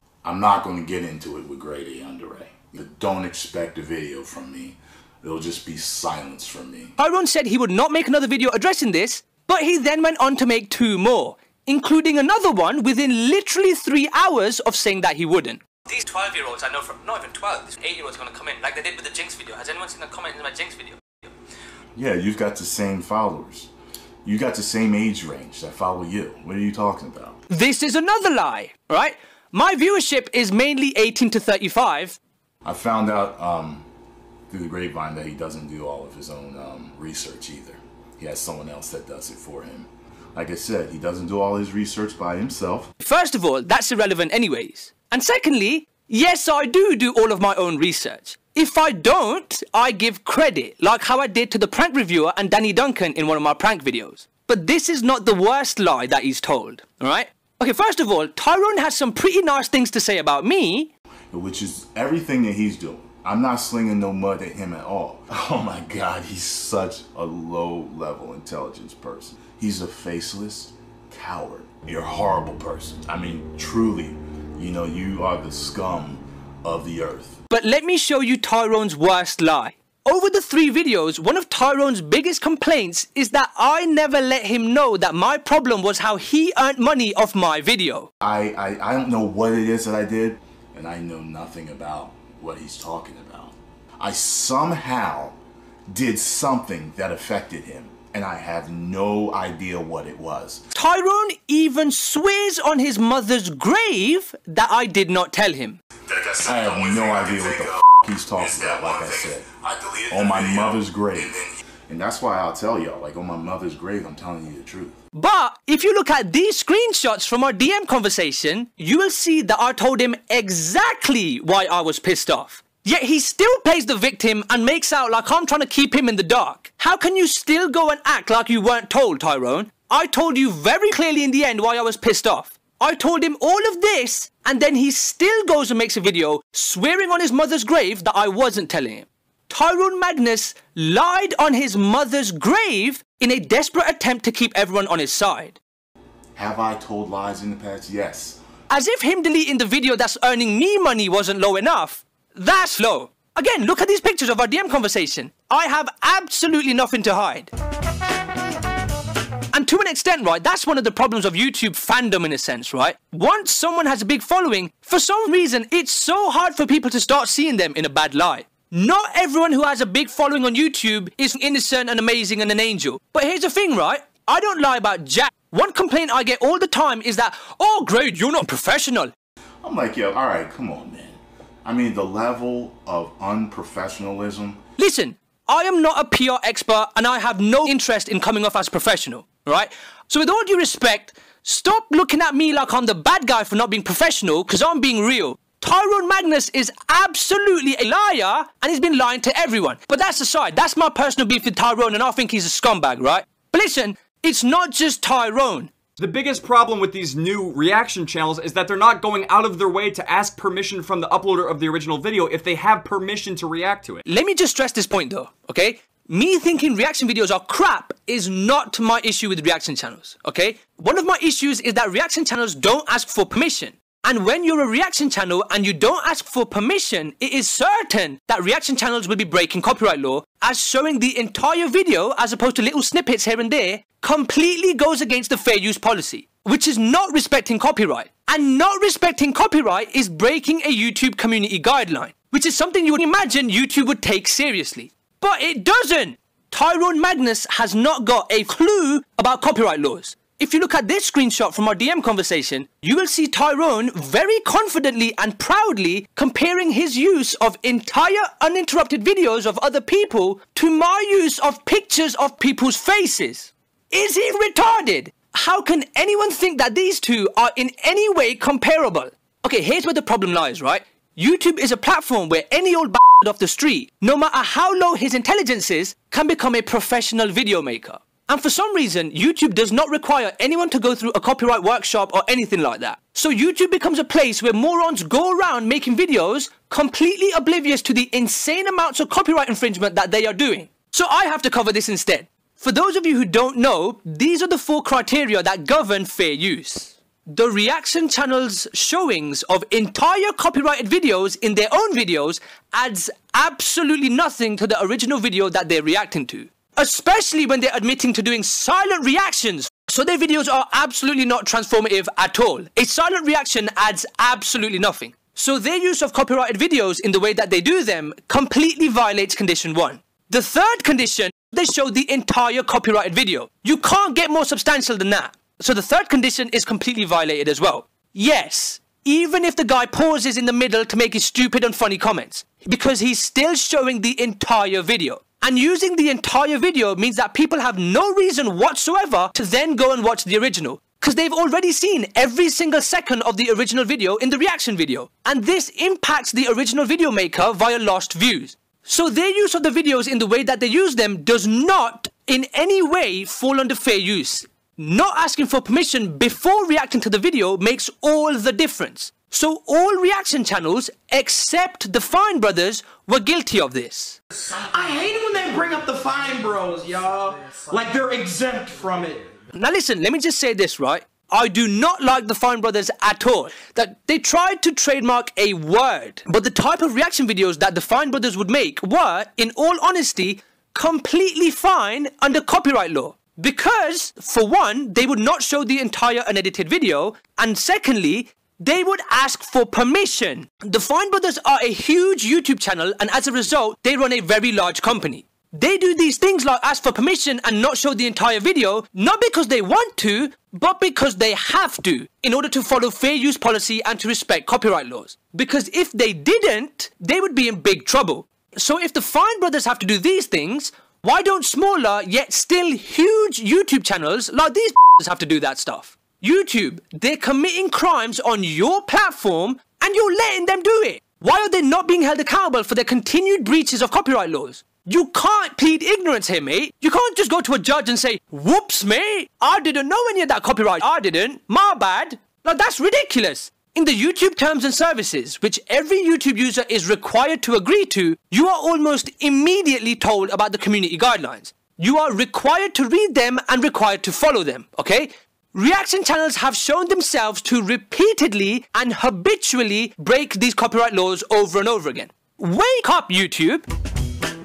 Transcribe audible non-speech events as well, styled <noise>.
I'm not going to get into it with GradeAUnderA. But don't expect a video from me it'll just be silence from me. Tyrone said he would not make another video addressing this, but he then went on to make two more, including another one within literally three hours of saying that he wouldn't. These 12 year olds, I know from not even 12, these 8 year olds are gonna come in like they did with the Jinx video. Has anyone seen the comment in my Jinx video? Yeah, you've got the same followers. You got the same age range that follow you. What are you talking about? This is another lie, right? My viewership is mainly 18 to 35. I found out um, through the grapevine that he doesn't do all of his own um, research either. He has someone else that does it for him. Like I said, he doesn't do all his research by himself. First of all, that's irrelevant anyways. And secondly, yes, I do do all of my own research. If I don't, I give credit, like how I did to the prank reviewer and Danny Duncan in one of my prank videos. But this is not the worst lie that he's told, alright? Okay, first of all, Tyrone has some pretty nice things to say about me. Which is everything that he's doing. I'm not slinging no mud at him at all. <laughs> Oh my god, he's such a low level intelligence person. He's a faceless coward. You're a horrible person. I mean, truly, you know, you are the scum of the earth. But let me show you Tyrone's worst lie. Over the three videos, one of Tyrone's biggest complaints is that I never let him know that my problem was how he earned money off my video. I, I, I don't know what it is that I did, and I know nothing about what he's talking about. I somehow did something that affected him, and I have no idea what it was. Tyrone even swears on his mother's grave that I did not tell him. I have no idea what the f he's talking about, like I said. On my mother's grave. And that's why I'll tell y'all, like on my mother's grave, I'm telling you the truth. But if you look at these screenshots from our DM conversation, you will see that I told him exactly why I was pissed off. Yet he still plays the victim and makes out like I'm trying to keep him in the dark. How can you still go and act like you weren't told, Tyrone? I told you very clearly in the end why I was pissed off. I told him all of this, and then he still goes and makes a video swearing on his mother's grave that I wasn't telling him. Tyrone Magnus lied on his mother's grave in a desperate attempt to keep everyone on his side. Have I told lies in the past? Yes. As if him deleting the video that's earning me money wasn't low enough. That's low. Again, look at these pictures of our DM conversation. I have absolutely nothing to hide. And to an extent, right, that's one of the problems of YouTube fandom in a sense, right? Once someone has a big following, for some reason, it's so hard for people to start seeing them in a bad light. Not everyone who has a big following on YouTube is innocent and amazing and an angel. But here's the thing, right? I don't lie about Jack. One complaint I get all the time is that, oh, great, you're not professional. I'm like, yo, all right, come on, man. I mean, the level of unprofessionalism. Listen, I am not a PR expert and I have no interest in coming off as professional, right? So with all due respect, stop looking at me like I'm the bad guy for not being professional because I'm being real. Tyrone Magnus is absolutely a liar and he's been lying to everyone. But that's aside, that's my personal beef with Tyrone and I think he's a scumbag, right? But listen, it's not just Tyrone. The biggest problem with these new reaction channels is that they're not going out of their way to ask permission from the uploader of the original video if they have permission to react to it. Let me just stress this point though, okay? Me thinking reaction videos are crap is not my issue with reaction channels, okay? One of my issues is that reaction channels don't ask for permission. And when you're a reaction channel and you don't ask for permission, it is certain that reaction channels will be breaking copyright law as showing the entire video as opposed to little snippets here and there completely goes against the fair use policy, which is not respecting copyright. And not respecting copyright is breaking a YouTube community guideline, which is something you would imagine YouTube would take seriously. But it doesn't! Tyrone Magnus has not got a clue about copyright laws. If you look at this screenshot from our DM conversation, you will see Tyrone very confidently and proudly comparing his use of entire uninterrupted videos of other people to my use of pictures of people's faces. Is he retarded? How can anyone think that these two are in any way comparable? Okay, here's where the problem lies, right? YouTube is a platform where any old b***** off the street, no matter how low his intelligence is, can become a professional video maker. And for some reason, YouTube does not require anyone to go through a copyright workshop or anything like that. So YouTube becomes a place where morons go around making videos completely oblivious to the insane amounts of copyright infringement that they are doing. So I have to cover this instead. For those of you who don't know, these are the four criteria that govern fair use. the reaction channel's showings of entire copyrighted videos in their own videos adds absolutely nothing to the original video that they're reacting to. Especially when they're admitting to doing silent reactions. So their videos are absolutely not transformative at all. A silent reaction adds absolutely nothing. So their use of copyrighted videos in the way that they do them completely violates condition 1. The third condition, they show the entire copyrighted video. You can't get more substantial than that. So the third condition is completely violated as well. Yes, even if the guy pauses in the middle to make his stupid and funny comments, because he's still showing the entire video. And using the entire video means that people have no reason whatsoever to then go and watch the original. Because they've already seen every single second of the original video in the reaction video. And this impacts the original video maker via lost views. So their use of the videos in the way that they use them does not in any way fall under fair use. Not asking for permission before reacting to the video makes all the difference. So all reaction channels, except the Fine Brothers, were guilty of this. I hate when bring up the Fine Bros, y'all. Like they're exempt from it. Now listen, let me just say this, right? I do not like the Fine Brothers at all. That they tried to trademark a word, but the type of reaction videos that the Fine Brothers would make were, in all honesty, completely fine under copyright law. Because, for one, they would not show the entire unedited video, and secondly, they would ask for permission. The Fine Brothers are a huge YouTube channel, and as a result, they run a very large company. They do these things like ask for permission and not show the entire video, not because they want to, but because they have to, in order to follow fair use policy and to respect copyright laws. Because if they didn't, they would be in big trouble. So if the Fine Brothers have to do these things, why don't smaller yet still huge YouTube channels like these <laughs> have to do that stuff? YouTube, they're committing crimes on your platform and you're letting them do it. Why are they not being held accountable for their continued breaches of copyright laws? You can't plead ignorance here, mate. You can't just go to a judge and say, whoops, mate, I didn't know any of that copyright. I didn't. My bad. Now that's ridiculous. In the YouTube terms and services, which every YouTube user is required to agree to, you are almost immediately told about the community guidelines. You are required to read them and required to follow them, okay? Reaction channels have shown themselves to repeatedly and habitually break these copyright laws over and over again. Wake up, YouTube!